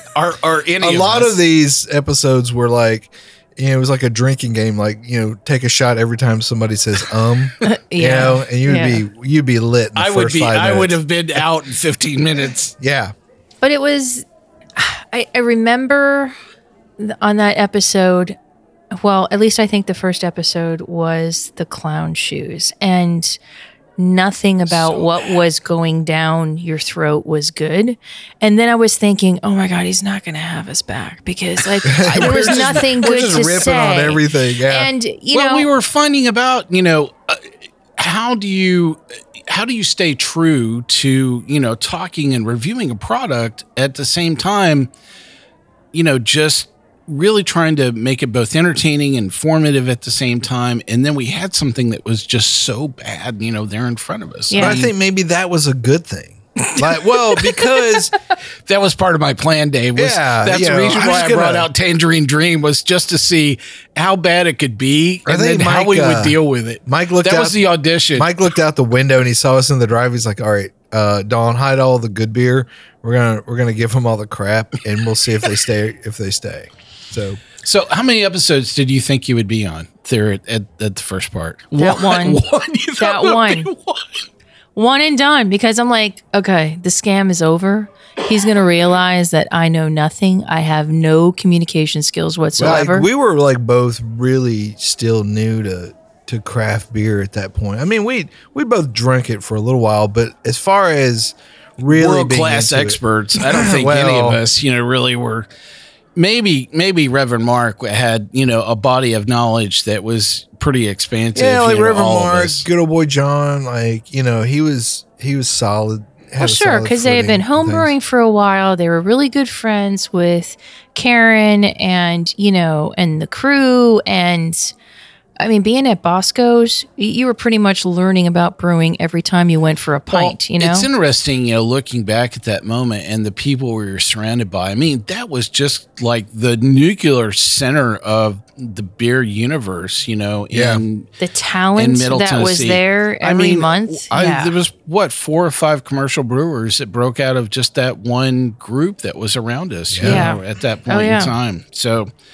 are are any a lot us. of these episodes were like. You know, it was like a drinking game, like you know, take a shot every time somebody says um, you know, and you'd yeah. be you'd be lit. In the I would first be. five I would minutes. have been out in 15 minutes. Yeah, But it was, I, I remember th- on that episode, well, at least I think the first episode was the clown shoes. And nothing about what was going down your throat was good. And then I was thinking, oh my God, he's not going to have us back because, like, there was nothing we're good just to ripping say. on everything. Yeah, And, you well, know, we were finding about you know uh, how do you how do you stay true to you know talking and reviewing a product at the same time, you know, just really trying to make it both entertaining and informative at the same time. And then we had something that was just so bad, you know, there in front of us. Yeah. but I think maybe that was a good thing. Like, well, because that was part of my plan, Dave. Was Yeah, that's you the know, reason I was why I brought gonna- out Tangerine Dream was just to see how bad it could be I and think then how Mike, we uh, would deal with it. Mike looked that out- was the audition. Mike looked out the window and he saw us in the drive. He's like, "All right, uh, Don, hide all the good beer. We're gonna we're gonna give them all the crap, and we'll see if they stay if they stay." So so, how many episodes did you think you would be on there at, at, at the first part? That one. You That thought it would be one. one and done because I'm like, okay, the scam is over. He's going to realize that I know nothing. I have no communication skills like, whatsoever. we were like both really still new to to craft beer at that point. I mean, we we both drank it for a little while, but as far as really World being class into it- experts. I don't think any Well- of us, you know, really were. Maybe, maybe Reverend Mark had you know a body of knowledge that was pretty expansive. yeah, like you know, Reverend all of Mark, us. good old boy John, like you know, he was he was solid. had well, a sure, solid because they had been footing and homebrewing things. for a while. They were really good friends with Karen and, you know, and the crew. And I mean, being at Bosco's, y- you were pretty much learning about brewing every time you went for a pint, Well, you know? It's interesting, you know, looking back at that moment and the people we were surrounded by. I mean, that was just like the nuclear center of the beer universe, you know, Yeah. in the talent in Middle that was Tennessee. there every I mean, month. I, yeah. There was what four or five commercial brewers that broke out of just that one group that was around us. you Yeah. know, at that Oh, point yeah. in time. So